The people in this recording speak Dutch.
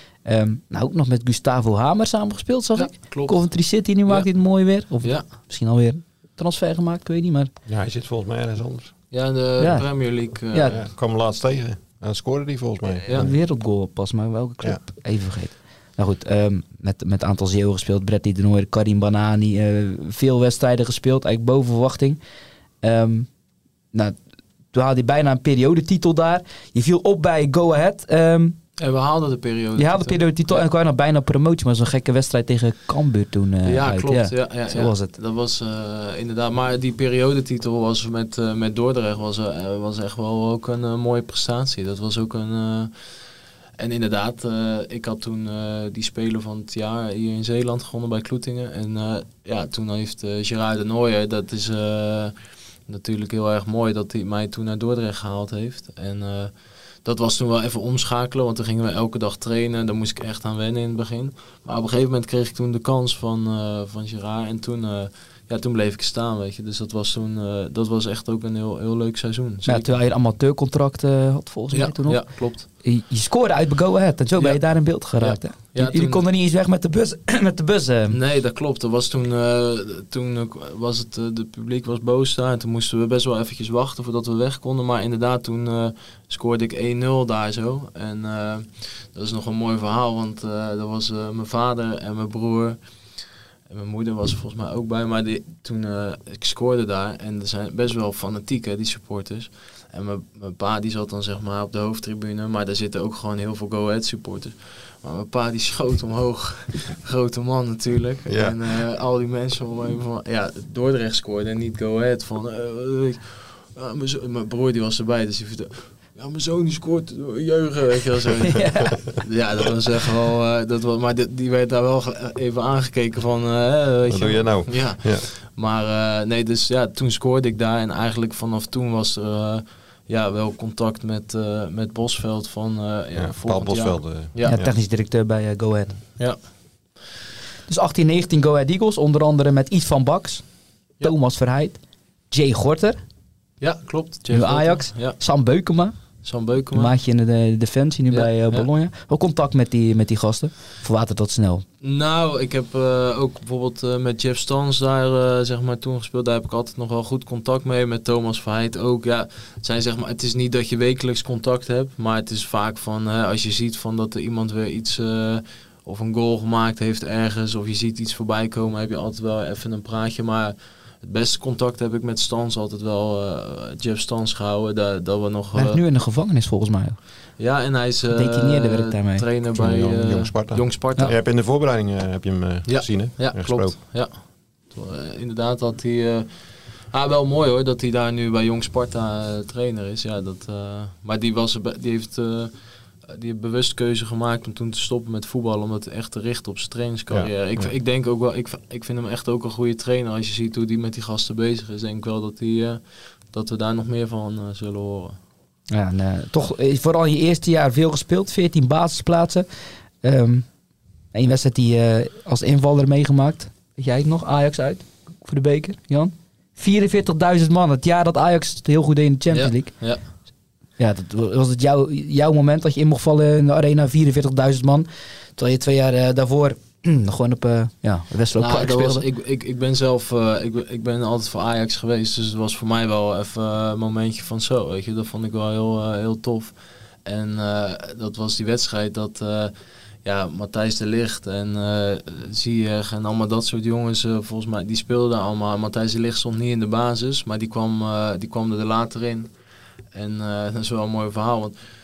Ehm, nou, ook nog met Gustavo Hamer samengespeeld, zag Ja, ik. klopt. Coventry City, nu maakt hij het mooi weer. Of Ja. misschien alweer transfer gemaakt, ik weet niet. Maar ja, hij zit volgens mij ergens anders. ja, in de Ja. Premier League. eh, Ja. Ja, ik kwam hem laatst tegen. En scoorde hij volgens mij. Ja. Een wereldgoal pas, maar welke club? Even vergeten. Nou goed, ehm, met, met een aantal Zeeuwen gespeeld. Bretty de Nooijer, Karim Banani. eh, veel wedstrijden gespeeld, eigenlijk boven verwachting. Ehm, nou, toen haalde hij bijna een periodetitel daar. Je viel op bij Go Ahead. Ehm, En we haalden de periode. je haalde de periodetitel Ja. en kwam nog bijna promotie. Maar zo'n gekke wedstrijd tegen Cambuur toen eh, ja, uit. klopt. Ja. Ja, Zo was het. Dat was eh, inderdaad. Maar die periodetitel was met, eh, met Dordrecht was, eh, was echt wel ook een eh, mooie prestatie. Dat was ook een. eh, en inderdaad, eh, ik had toen eh, die speler van het jaar hier in Zeeland gewonnen bij Kloetingen. En eh, ja, toen heeft eh Gerard de Nooijer, dat is eh, natuurlijk heel erg mooi dat hij mij toen naar Dordrecht gehaald heeft. En eh, dat was toen wel even omschakelen, want toen gingen we elke dag trainen. Daar moest ik echt aan wennen in het begin. Maar op een gegeven moment kreeg ik toen de kans van, eh van Gerard. En toen, eh, ja, toen bleef ik staan, weet je. Dus dat was toen, eh, dat was echt ook een heel, heel leuk seizoen. Ja, terwijl je een amateurcontract had volgens mij toen nog. ja, klopt. Je, scoorde uit Go Ahead en zo ben Ja. je daar in beeld geraakt. Hè? Jullie toen- konden niet eens weg met de bus. met de bus eh. Nee, dat klopt. Er was toen, eh, toen eh, was het, de publiek was boos daar. En toen moesten we best wel eventjes wachten voordat we weg konden. Maar inderdaad, toen scoorde ik 1-0 daar zo. En dat is nog een mooi verhaal. Want dat was mijn vader en mijn broer. En mijn moeder was er volgens mij ook bij. Maar die, toen eh, ik scoorde daar. En er zijn best wel fanatiek, hè, die supporters. En mijn, mijn pa die zat dan zeg maar op de hoofdtribune. Maar daar zitten ook gewoon heel veel Go Ahead supporters. Maar mijn pa die schoot omhoog. Grote man natuurlijk. Ja. En eh, al die mensen om hem van... Ja, Dordrecht scoorde en niet Go Ahead. Van, eh, zo- mijn broer die was erbij. Dus die vertelde... Ja, mijn zoon die scoort jeugd, weet je wel zo. ja. dat was echt wel... eh, dat was, maar die, die werd daar wel even aangekeken van... eh, weet Wat je doe je nou? Ja. Ja. Maar eh, nee, dus ja, toen scoorde ik daar. En eigenlijk vanaf toen was er eh, ja, wel contact met, eh, met Bosveld van... eh ja, Ja, Paul Bosveld. jaar. Ja. Ja, technisch directeur bij Go Ahead. Ja. Dus 18, 19 Go Ahead Eagles. Onder andere met Yves van Baks, Ja. Thomas Verheid, Jay Gorter, Ja, klopt. Nu Ajax. Ja, Sam Beukema. Sam Een Beukema. maatje in de de defensie nu Ja, bij eh, ja. Bologna. Wel contact met die, met die gasten. Verwatert dat snel. Nou, ik heb eh, ook bijvoorbeeld eh, met Jeff Stans daar zeg maar toen gespeeld. Daar heb ik altijd nog wel goed contact mee. Met Thomas Verheid ook. Ja, het, zijn, zeg maar, het is niet dat je wekelijks contact hebt. Maar het is vaak van als je ziet van dat er iemand weer iets... of een goal gemaakt heeft ergens. Of je ziet iets voorbij komen. Heb je altijd wel even een praatje. Maar het beste contact heb ik met Stans altijd wel eh, Jeff Stans gehouden. Dat, dat we nog... Hij eh, ligt nu in de gevangenis volgens mij. ja, en hij is eh, werkt daarmee. trainer bij Jong- eh, Jong Sparta. Jong Sparta. Je hebt in de voorbereiding heb je hem Ja. gezien, hè? Ja, klopt. Ja. Inderdaad dat hij... eh, ah, wel mooi hoor, dat hij daar nu bij Jong Sparta trainer is. Ja, dat, eh, maar die, was, er die heeft eh, die heeft bewust keuze gemaakt om toen te stoppen met voetballen. Om het echt te richten op zijn trainingscarrière. Ja, ik, ja. ik denk ook wel, ik, ik vind hem echt ook een goede trainer. Als je ziet hoe die met die gasten bezig is, denk ik wel dat, die, eh, dat we daar nog meer van eh, zullen horen. Ja, en, eh, toch vooral in je eerste jaar veel gespeeld. 14 basisplaatsen. Ehm Eén wedstrijd die als invaller meegemaakt. Weet jij het nog? Ajax uit. Voor de beker, Jan. 44.000 man. Het jaar dat Ajax het heel goed deed in de Champions League. Ja. Ja, dat was het jouw, jouw moment dat je in mocht vallen in de arena. 44.000 man. Terwijl je twee jaar eh, daarvoor gewoon op uh, ja, nou, was, ik, ik, ik ben zelf, uh, ik, ik ben altijd voor Ajax geweest, dus het was voor mij wel even een momentje van zo, weet je, dat vond ik wel heel, heel tof. En dat was die wedstrijd dat ja, Matthijs de Licht en uh, Ziyech en allemaal dat soort jongens, volgens mij, die speelden allemaal. Matthijs de Licht stond niet in de basis, maar die kwam, die kwam er later in. En dat is wel een mooi verhaal, want